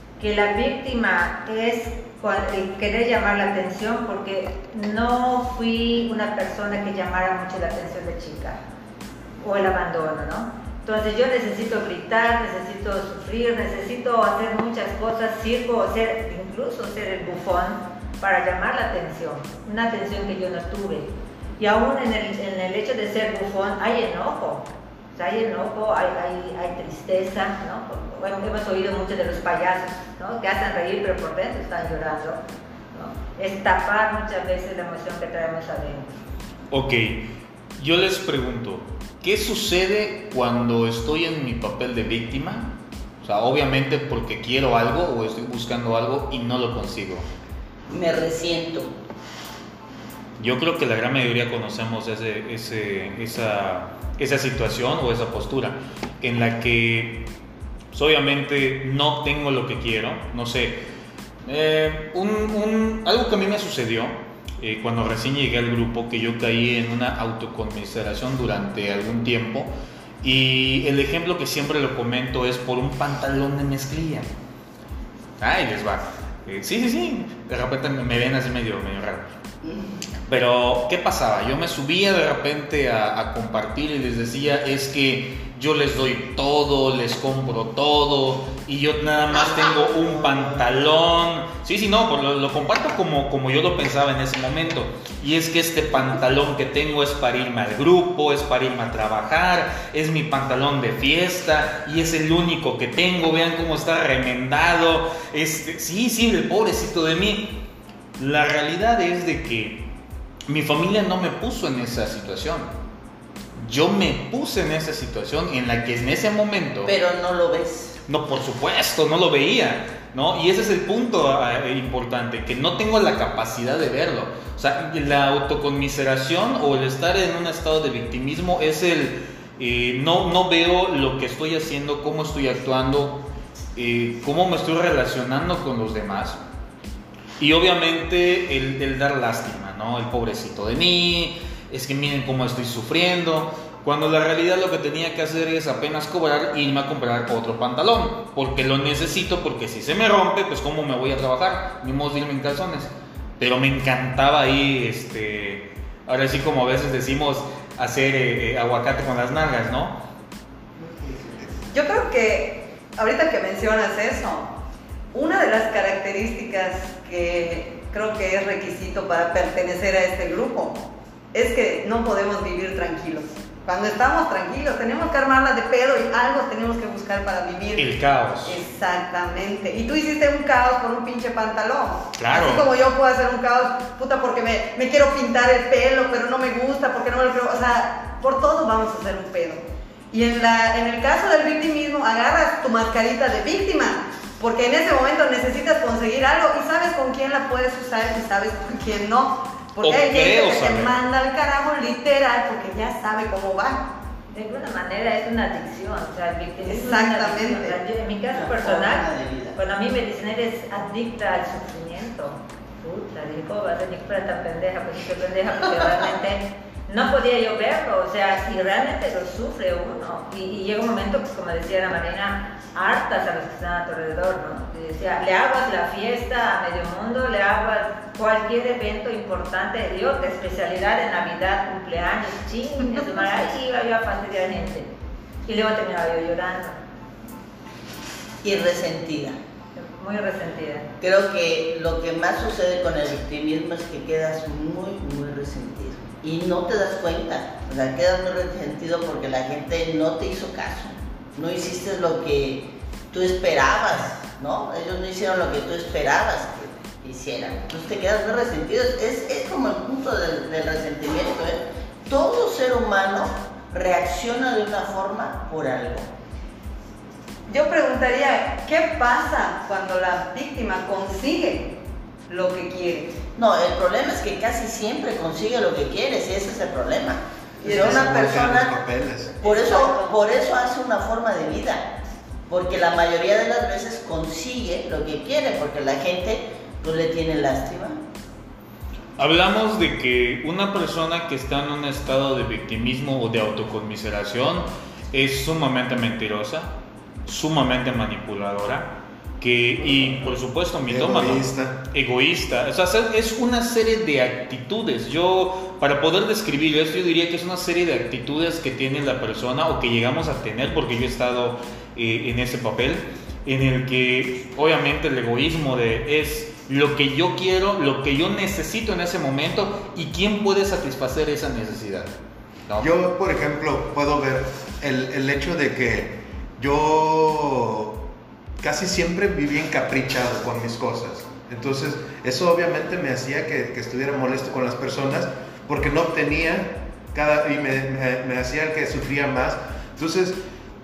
que la víctima es querer llamar la atención porque no fui una persona que llamara mucho la atención de chica o el abandono, ¿no? Entonces yo necesito gritar, necesito sufrir, necesito hacer muchas cosas, sirvo ser, incluso ser el bufón para llamar la atención, una atención que yo no tuve. Y aún en el, en el hecho de ser bufón hay enojo, o sea, hay enojo, hay, hay, hay, tristeza, ¿no? Bueno, hemos oído mucho de los payasos, ¿no? Que hacen reír pero por dentro están llorando, ¿no? Es tapar muchas veces la emoción que traemos adentro. Ok, yo les pregunto, ¿Qué sucede cuando estoy en mi papel de víctima? O sea, obviamente porque quiero algo o estoy buscando algo y no lo consigo. Me resiento. Yo creo que la gran mayoría conocemos ese, esa, esa situación o esa postura en la que pues, obviamente no tengo lo que quiero, no sé. Eh, algo que a mí me sucedió eh, cuando recién llegué al grupo, que yo caí en una autoconmiseración durante algún tiempo. Y el ejemplo que siempre lo comento es por un pantalón de mezclilla. Ay, les va. Eh, sí, sí, sí. De repente me ven así medio, medio raro. Pero, ¿qué pasaba? Yo me subía de repente a, compartir y les decía, es que yo les doy todo, les compro todo y yo nada más tengo un pantalón. Sí, sí, no, pues lo, comparto como, como yo lo pensaba en ese momento. Y es que este pantalón que tengo es para irme al grupo, es para irme a trabajar, es mi pantalón de fiesta y es el único que tengo. Vean cómo está remendado. Este, sí, sí, el pobrecito de mí. La realidad es de que mi familia no me puso en esa situación yo me puse en esa situación en la que en ese momento... Pero no lo ves. No, por supuesto, no lo veía, ¿no? Y ese es el punto ah, eh, importante, que no tengo la capacidad de verlo. O sea, la autoconmiseración o el estar en un estado de victimismo es el... Eh, no, no veo lo que estoy haciendo, cómo estoy actuando, eh, cómo me estoy relacionando con los demás. Y obviamente el, el dar lástima, ¿no? El pobrecito de mí, es que miren cómo estoy sufriendo. Cuando la realidad lo que tenía que hacer es apenas cobrar e irme a comprar otro pantalón, porque lo necesito, porque si se me rompe, pues cómo me voy a trabajar, ni modo de irme en calzones. Pero me encantaba ahí, este, ahora sí como a veces decimos, hacer eh, eh, aguacate con las nalgas, ¿no? Yo creo que ahorita que mencionas eso, una de las características que creo que es requisito para pertenecer a este grupo es que no podemos vivir tranquilos. Cuando estamos tranquilos, tenemos que armarla de pedo y algo tenemos que buscar para vivir. El caos. Exactamente. Y tú hiciste un caos con un pinche pantalón. Claro. Así como yo puedo hacer un caos, puta, porque me, me quiero pintar el pelo, pero no me gusta, porque no me lo quiero. O sea, por todo vamos a hacer un pedo. Y en, la, en el caso del victimismo, agarras tu mascarita de víctima, porque en ese momento necesitas conseguir algo y sabes con quién la puedes usar y sabes con quién no. Porque hay gente que te manda al carajo literal porque ya sabe cómo va. De alguna manera es una adicción, o sea, Exactamente. en mi caso personal, cuando a mí me dicen eres adicta al sufrimiento, puta, digo, ¿cómo vas a ser tan pendeja? Pues qué pendeja, porque realmente no podía yo verlo, o sea, si realmente lo sufre uno. Y, y llega un momento, pues como decía la Marina, hartas a los que están a tu alrededor, ¿no? Y le hagas la fiesta a medio mundo, le hagas cualquier evento importante, yo, de especialidad en Navidad, cumpleaños, ching, de ahí iba yo a fastidiar gente. Y luego terminaba yo llorando. Y resentida. Muy resentida. Creo que lo que más sucede con el victimismo es que quedas muy, muy resentido. Y no te das cuenta. O sea, quedas muy resentido porque la gente no te hizo caso no hiciste lo que tú esperabas, ¿no? Ellos no hicieron lo que tú esperabas que hicieran. Entonces te quedas muy resentido. Es, como el punto del, resentimiento. ¿eh? Todo ser humano reacciona de una forma por algo. Yo preguntaría, ¿qué pasa cuando la víctima consigue lo que quiere? No, el problema es que casi siempre consigue lo que quiere, y ese es el problema. Y una persona, por eso, por eso hace una forma de vida, porque la mayoría de las veces consigue lo que quiere, porque la gente no le tiene lástima. Hablamos de que una persona que está en un estado de victimismo o de autoconmiseración es sumamente mentirosa, sumamente manipuladora, que, y por supuesto mitómano, Egoísta. egoísta. O sea, es una serie de actitudes. Yo, para poder describir esto, yo diría que es una serie de actitudes que tiene la persona o que llegamos a tener, porque yo he estado eh, en ese papel, en el que obviamente el egoísmo de, es lo que yo quiero, lo que yo necesito en ese momento y quién puede satisfacer esa necesidad. ¿no? Yo, por ejemplo, puedo ver el, el hecho de que yo casi siempre viví encaprichado con mis cosas. Entonces, eso obviamente me hacía que, estuviera molesto con las personas porque no obtenía cada, y me, me, me hacía que sufría más. Entonces,